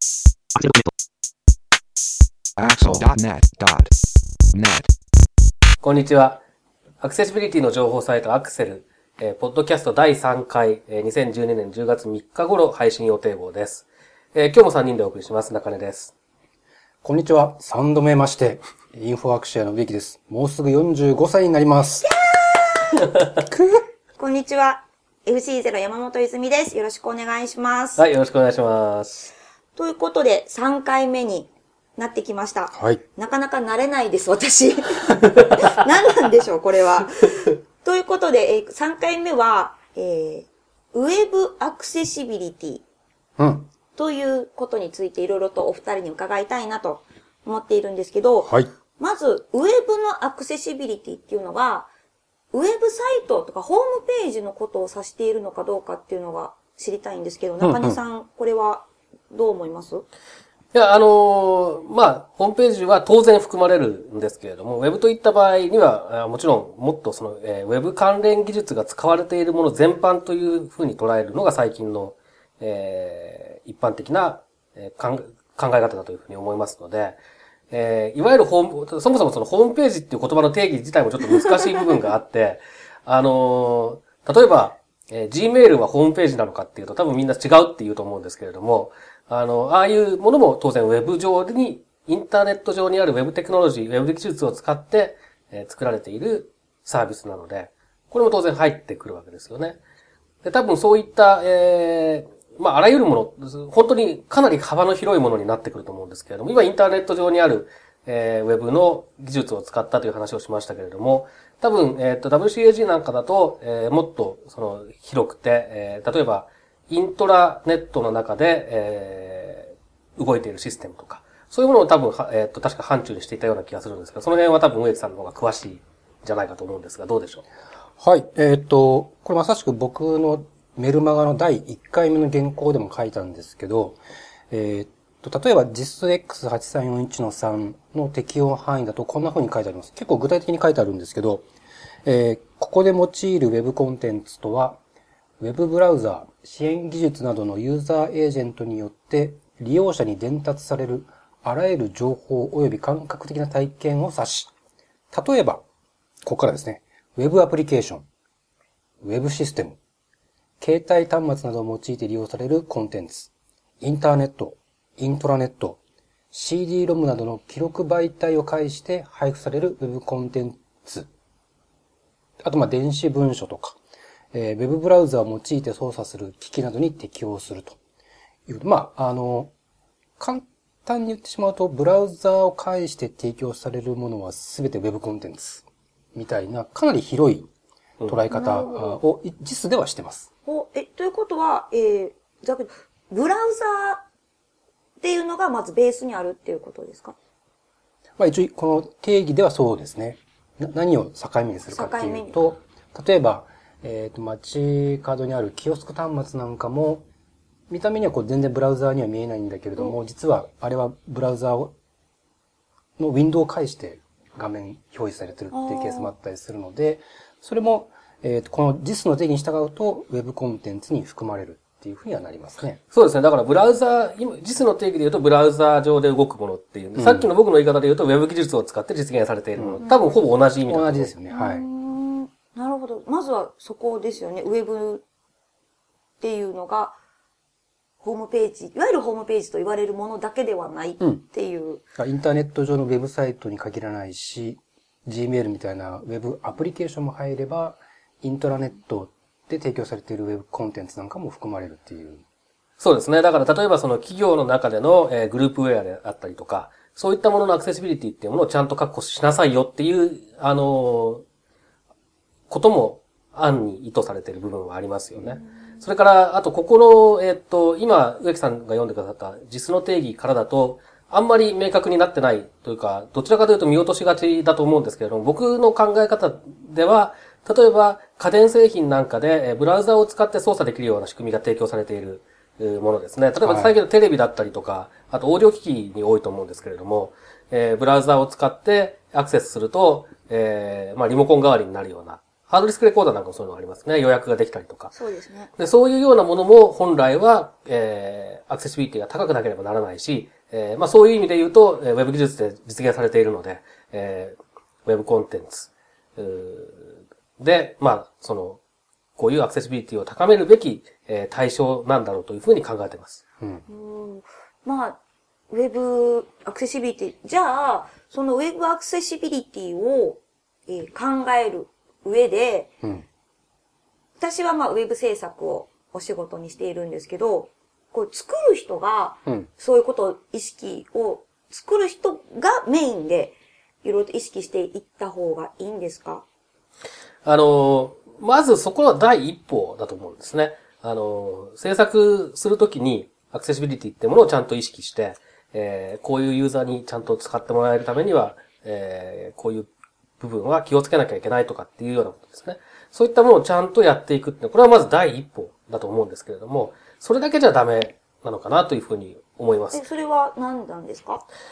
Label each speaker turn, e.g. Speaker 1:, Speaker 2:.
Speaker 1: Axel.net.net.
Speaker 2: こんにちは。アクセシビリティの情報サイトアクセル、えーポッドキャスト第3回、えー2012年10月3日頃配信予定号です。えー今日も3人でお送りします。中根です。
Speaker 3: こんにちは。3度目まして、インフォアクシアの植木です。もうすぐ45歳になります。
Speaker 4: こんにちは。FC0 山本泉です。よろしくお願いします。
Speaker 2: はい、よろしくお願いします。
Speaker 4: ということで、3回目になってきました。
Speaker 3: はい。
Speaker 4: なかなか慣れないです、私。何なんでしょう、これは。ということで、えー3回目は、えーウェブアクセシビリティ
Speaker 3: うん。
Speaker 4: ということについていろいろとお二人に伺いたいなと思っているんですけど、
Speaker 3: はい。
Speaker 4: まず、ウェブのアクセシビリティっていうのが、ウェブサイトとかホームページのことを指しているのかどうかっていうのが知りたいんですけど、中根さん、これはどう思います？
Speaker 2: いや、あのーまあ、ホームページは当然含まれるんですけれども、ウェブといった場合には、あもちろんもっとその、えーウェブ関連技術が使われているもの全般というふうに捉えるのが最近の、えー一般的な、えー考え方だというふうに思いますので、えーいわゆるホーム、そもそもそのホームページっていう言葉の定義自体もちょっと難しい部分があって、あのー例えば、えー Gmail はホームページなのかっていうと多分みんな違うって言うと思うんですけれども、あの、ああいうものも当然ウェブ上に、インターネット上にあるウェブテクノロジー、ウェブ技術を使って、えー作られているサービスなので、これも当然入ってくるわけですよね。で、多分そういった、えーまあ、あらゆるもの、本当にかなり幅の広いものになってくると思うんですけれども、今インターネット上にある、えーウェブの技術を使ったという話をしましたけれども、多分、えっ、と、WCAG なんかだと、えーもっと、その、広くて、えー例えば、イントラネットの中で、えー動いているシステムとか、そういうものを多分、はえっ、と、確か範疇にしていたような気がするんですが、その辺は多分、植木さんの方が詳しいんじゃないかと思うんですが、どうでしょう？
Speaker 3: はい。えっ、と、これまさしく僕のメルマガの第1回目の原稿でも書いたんですけど、えっ、と、例えば JISX8341 の3の適用範囲だとこんな風に書いてあります。結構具体的に書いてあるんですけど、えーここで用いる Web コンテンツとは、Web ブラウザー、支援技術などのユーザーエージェントによって利用者に伝達されるあらゆる情報及び感覚的な体験を指し、例えば、ここからですね、Web アプリケーション、Web システム、携帯端末などを用いて利用されるコンテンツ、インターネット、イントラネット、CD-ROM などの記録媒体を介して配布される Web コンテンツ、あと、まあ、電子文書とか、えー、Web ブラウザを用いて操作する機器などに適用すると。いう。まあ、あの、簡単に言ってしまうと、ブラウザを介して提供されるものは全て Web コンテンツみたいな、かなり広い捉え方を JIS ではしてます。
Speaker 4: おえ、ということは、えー、ざっくりブラウザーっていうのがまずベースにあるっていうことですか？
Speaker 3: まあ一応、この定義ではそうですね。な何を境目にするかっていうと、例えば、えっ、と、街角にあるキオスク端末なんかも、見た目にはこう全然ブラウザーには見えないんだけれども、実はあれはブラウザーをのウィンドウを介して画面表示されてるっていうケースもあったりするので、それも、えっ、と、この JIS の定義に従うと、ウェブコンテンツに含まれるっていうふうにはなりますね。
Speaker 2: そうですね。だからブラウザー、今、実の定義で言うとブラウザー上で動くものっていう。さっきの僕の言い方で言うと、ウェブ技術を使って実現されているもの。多分ほぼ同じ意味だ
Speaker 3: 同じですよね。はい。
Speaker 4: うーんなるほど。まずはそこですよね。ウェブっていうのが、ホームページ、いわゆるホームページと言われるものだけではないっていう。
Speaker 3: インターネット上のウェブサイトに限らないし、Gmail みたいなウェブアプリケーションも入れば、イントラネットで提供されているウェブコンテンツなんかも含まれるっていう。
Speaker 2: そうですね。だから例えばその企業の中での、えーグループウェアであったりとか、そういったもののアクセシビリティっていうものをちゃんと確保しなさいよっていう、あのーことも案に意図されている部分はありますよね。それから、あと、ここの、えっと、今、植木さんが読んでくださった実の定義からだと、あんまり明確になってないというか、どちらかというと見落としがちだと思うんですけれども、僕の考え方では、例えば家電製品なんかで、えーブラウザを使って操作できるような仕組みが提供されているえーものですね。例えば
Speaker 3: はい
Speaker 2: 最近のテレビだったりとか、あとオーディオ機器に多いと思うんですけれども、えーブラウザを使ってアクセスすると、えーまあリモコン代わりになるような、ハードディスクレコーダーなんかもそういうのがありますね。予約ができたりとか。
Speaker 4: そうですね。
Speaker 2: で、そういうようなものも本来は、えー、アクセシビリティが高くなければならないし、えー、まあそういう意味で言うと、えー、ウェブ技術で実現されているので、えー、ウェブコンテンツ、で、まあ、その、こういうアクセシビリティを高めるべき、えー、対象なんだろうというふうに考えています。
Speaker 4: うん、まあ、ウェブアクセシビリティ、じゃあ、そのウェブアクセシビリティを、えー、考える上で、うん、私はまあウェブ制作をお仕事にしているんですけど、こう作る人が、そういうことを意識を、作る人がメインで、いろいろと意識していった方がいいんですか？
Speaker 2: あの、まずそこは第一歩だと思うんですね。あの、制作するときにアクセシビリティってものをちゃんと意識して、えー、こういうユーザーにちゃんと使ってもらえるためには、えー、こういう部分は気をつけなきゃいけないとかっていうようなことですね。そういったものをちゃんとやっていくってこれはまず第一歩だと思うんですけれども、それだけじゃダメなのかなというふうに思います。
Speaker 4: え、それは何なんですか？